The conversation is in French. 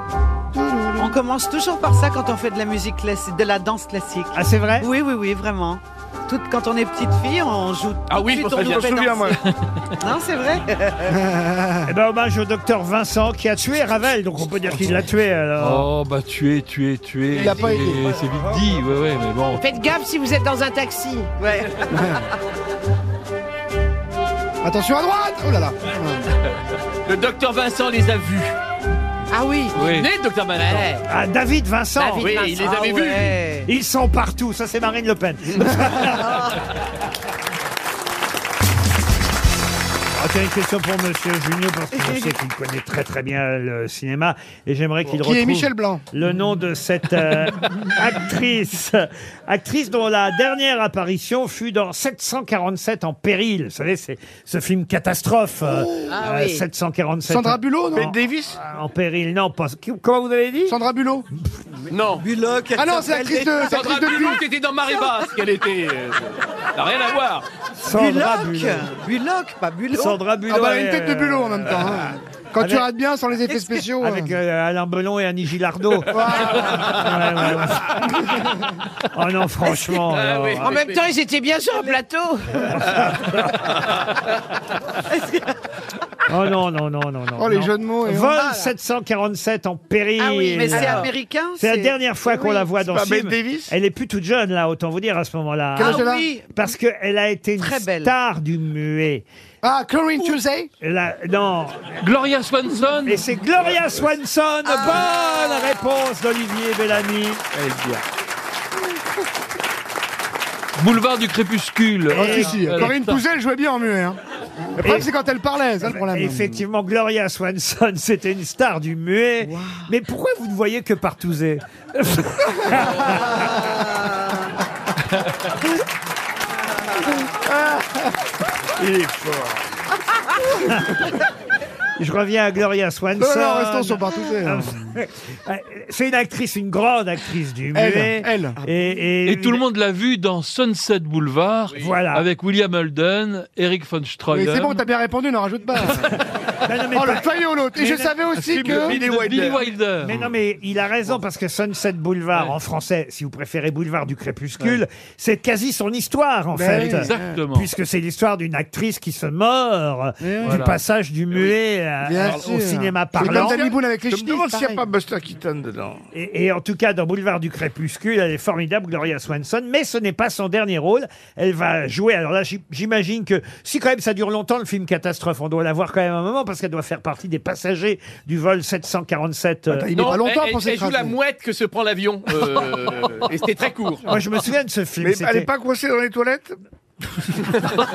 On commence toujours par ça quand on fait de la musique classique, de la danse classique. Ah, c'est vrai Oui, oui, oui, vraiment. Tout, quand on est petite fille, on joue. Ah tout de oui, suite, pour ça, on je nous me fait souviens, danser. non, c'est vrai. Eh ben, hommage au docteur Vincent qui a tué Ravel, donc on peut dire qu'il l'a tué alors. Oh, bah, tué, tué, tué. Il l'a pas C'est- aidé. C'est vite dit, ouais, ouais, mais bon. Faites gaffe si vous êtes dans un taxi. Ouais. Attention à droite Oh là là le docteur Vincent les a vus ah oui Oui. né le docteur Vincent Ah, David Vincent David Oui, Vincent. il les avait vus, lui. vus Ils sont partout, ça c'est Marine Le Pen. Ah, tiens, une question pour Monsieur Junio, parce que je sais qu'il connaît très très bien le cinéma, et j'aimerais qu'il Qui retrouve est Michel Blanc. le nom de cette euh, actrice, actrice dont la dernière apparition fut dans 747 en péril. Vous savez, c'est ce film catastrophe. euh, Ah euh, oui. 747. Sandra Bullock, non Bette Davis En péril, non. Pas... Comment vous avez dit Sandra Bullock non elle Ah non, c'est l'actrice s'appelle- de- c'est Sandra l'actrice de Bullock Bullock. était dans marée basse qu'elle était euh, ça n'a rien à voir Sandra Bullock. Bullock. Bullock, pas Bullock. Sandra Bullock. Ah bah, elle a une tête de Euh, Bulot en même temps. hein. Quand tu Avec- rates bien sans les effets spéciaux. Avec hein. euh, Alain Belon et Annie Gilardo. Oh non, Ah franchement. alors. En même temps, ils étaient bien sur un plateau. Oh non, non, non, non, non. Oh, les non. jeux de mots et Vol on- 747 en péril. Ah oui, mais c'est Alors, américain, C'est la c'est- dernière fois qu'on Oui. la voit C'est dans pas ce film. Bette Davis Elle est plus toute jeune, là, autant vous dire, à ce moment-là. Quel âge Ah elle a oui. Parce qu'elle a été une Très belle. star du muet. Ah, Corinne Tuesday La- non. Gloria Swanson. Et c'est Gloria Swanson. Ah. Bonne réponse d'Olivier Bellamy. Boulevard du Crépuscule. Euh, Oh, si, si. Voilà. Corinne Touzel elle jouait bien en muet. hein. Le problème, Et- c'est quand elle parlait, c'est ça le problème. Effectivement, Gloria Swanson, c'était une star du muet. Mais pourquoi vous ne voyez que Partouzé Il est fort. Je reviens à Gloria Swanson. Euh, Non, non, restons sur Partouzé, hein. C'est une actrice, une grande actrice du Elle, muet. elle. Et, Et tout le monde l'a vu dans Sunset Boulevard, Voilà. avec William Holden, Eric von Mais Stroheim. c'est bon, t'as bien répondu, n'en rajoute pas. Oh, le faillot, l'autre. Et je savais aussi que- de Billy Wilder. Mais non, mais il a raison parce que Sunset Boulevard, en français, si vous préférez Boulevard du Crépuscule, c'est quasi son histoire en Ben fait. oui, exactement. Puisque c'est l'histoire d'une actrice qui se meurt Eh du Voilà. passage du muet à- Bien au sûr. cinéma C'est comme parlant. Danny Boone avec les Je me demande ch'tis, s'il y a pareil. pas Buster Keaton dedans. Et, et en tout cas, dans Boulevard du Crépuscule, elle est formidable, Gloria Swanson, mais ce n'est pas son dernier rôle. Elle va jouer, alors là, j'im- j'imagine que si quand même ça dure longtemps, le film Catastrophe, on doit la voir quand même un moment, parce qu'elle doit faire partie des passagers du vol 747. euh, Non, elle- elle, elle joue la mouette que se prend l'avion. euh, et c'était très court. Moi, je me souviens de ce film. Mais elle c'était- est pas coincée dans les toilettes